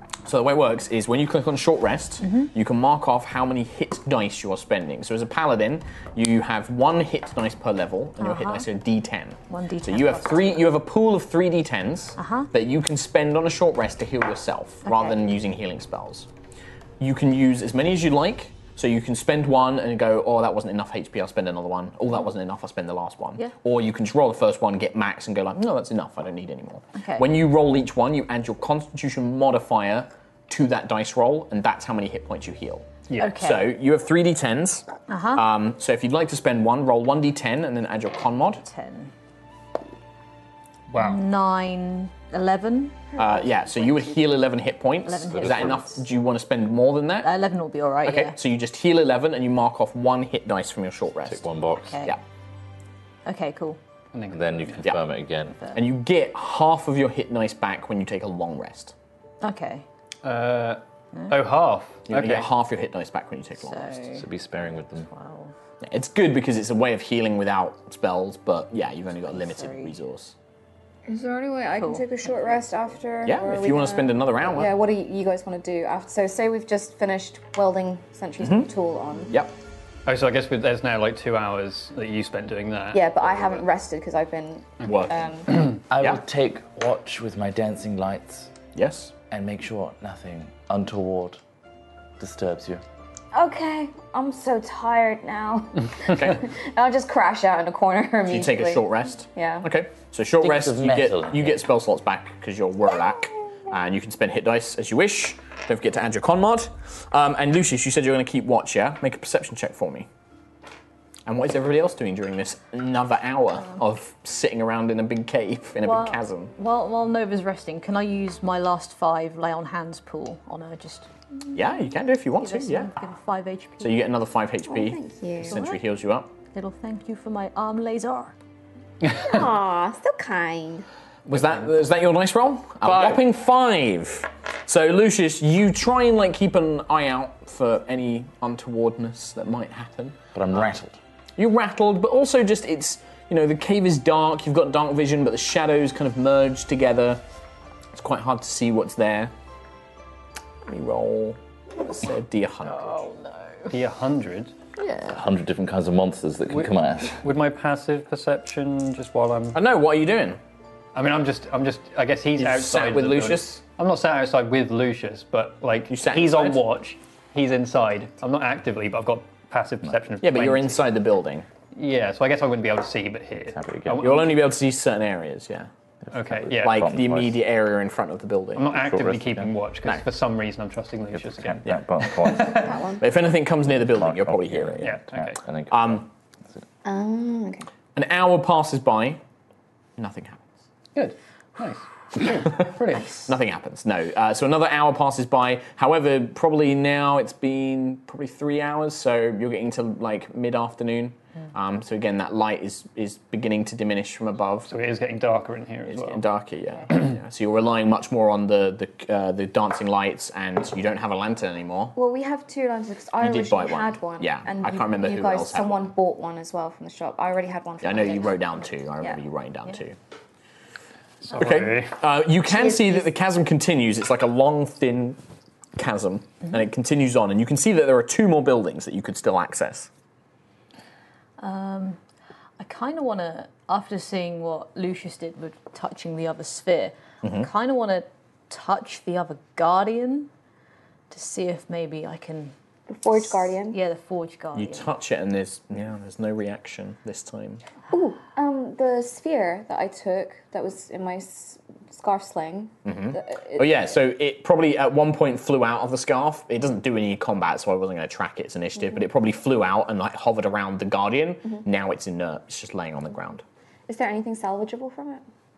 So the way it works is when you click on short rest, Mm-hmm. you can mark off how many hit dice you are spending. So as a paladin, you have one hit dice per level, and your hit dice are D10. Uh-huh. One So D10 you have plus three. You have a pool of three D10s that you can spend on a short rest to heal yourself, rather Okay. than using healing spells. You can use as many as you like. So you can spend one and go, oh, that wasn't enough HP. I'll spend another one. Oh, that wasn't enough. I'll spend the last one. Yeah. Or you can just roll the first one, get max, and go like, no, that's enough. I don't need any more. Okay. When you roll each one, you add your Constitution modifier to that dice roll, and that's how many hit points you heal. Yeah. Okay. So you have three d10s. Uh-huh. Um, so if you'd like to spend one, roll one d10 and then add your con mod. 10, Wow. 9, 11. Uh, yeah, so you would heal 11 hit points. 11 Is hit that points. enough? Do you want to spend more than that? 11 will be all right, okay, yeah. so you just heal 11 and you mark off one hit dice from your short rest. Tick one box, Okay. Yeah. Okay, cool. and then you confirm it again. And you get half of your hit dice back when you take a long rest. Okay. Uh, oh, half. You okay. get half your hit dice back when you take a long rest. So, So be sparing with them. well, It's good because it's a way of healing without spells, but yeah, you've only got a limited Three. resource. Is there any way I Cool. can take a short rest after? Yeah, or are if we you want to gonna- spend another hour. Yeah, what do you guys want to do after? So, say we've just finished welding Sentry's Mm-hmm. tool on. Yep. Oh, so I guess with, there's now like two hours that you spent doing that. Yeah, but I haven't rested because I've been. Work. Um, I Yeah. will take watch with my dancing lights yes. and make sure nothing untoward disturbs you. okay, I'm so tired now. and I'll just crash out in a corner. Immediately. You take a short rest. Yeah. Okay. So short Sticks rest, of you get metal, I you think. get spell slots back because you're warlock, and you can spend hit dice as you wish. Don't forget to add your con mod. Um, and Lucius, you said you're going to keep watch. Yeah. Make a perception check for me. And what is everybody else doing during this another hour of sitting around in a big cave in a While- big chasm? While, while Nova's resting, can I use my last five lay on hands pool on her? Just Yeah, you can do if you want to. give her, Yeah. some, give her five HP. So you get another five HP. Oh, thank you. Century heals you up. Little thank you for my arm laser. Aw, so kind. Was that is that your nice roll? A whopping five. So Lucius, you try and like keep an eye out for any untowardness that might happen. But I'm rattled. You're rattled, but also just it's you know the cave is dark. You've got dark vision, but the shadows kind of merge together. It's quite hard to see what's there. Let me roll. Let's say a D100. Oh. Be a hundred. A hundred different kinds of monsters that can come at us. With my passive perception, just while I'm. I know. What are you doing? I mean, I'm just. I'm just. I guess he's You outside. sat with the building. Lucius? I'm not sat outside with Lucius, but like You sat he's on inside? watch. He's inside. I'm not actively, but I've got passive perception. Of Yeah, but you're 20. inside the building. Yeah, so I guess I wouldn't be able to see, but here. Have it again. I- You'll only be able to see certain areas. Yeah, okay. Yeah. like Front the twice. immediate area in front of the building. I'm not actively rest, keeping yeah. watch because No. for some reason I'm trusting Lucius again. Yeah, but twice. But if anything comes near the building, you'll probably hear it. Yeah. Okay. And then Um, Oh, okay. An hour passes by, nothing happens. Good. Nice. Brilliant. Nothing happens. No. Uh, so another hour passes by. However, probably now it's been probably three hours, so you're getting to like mid-afternoon. Hmm. Um, so again, that light is is beginning to diminish from above. So it is getting darker in here as It's well. getting darker, yeah. yeah. So you're relying much more on the the, uh, the dancing lights, and you don't have a lantern anymore. Well, we have two lanterns because I did originally buy one. had one. Yeah, and I you- can't remember you who guys. else had someone bought one as well from the shop. I already had one. For I know you Monday. wrote down two. I remember Yeah. you writing down two. Sorry. Okay. Uh, you can Cheers, see that please. the chasm continues. It's like a long, thin chasm, and it continues on. And you can see that there are two more buildings that you could still access. Um, I kind of want to, after seeing what Lucius did with touching the other sphere, I Mm-hmm. kind of want to touch the other guardian to see if maybe I can. Forge Guardian. Oh, Yeah, the forge You guardian. touch it, and there's yeah, there's no reaction this time. Ooh, um, the sphere that I took that was in my s- scarf sling. the- Oh yeah, so it probably at one point flew out of the scarf. It doesn't do any combat, so I wasn't going to track its initiative. But it probably flew out and like hovered around the guardian. Now it's inert. It's just laying on the ground. Is there anything salvageable from it?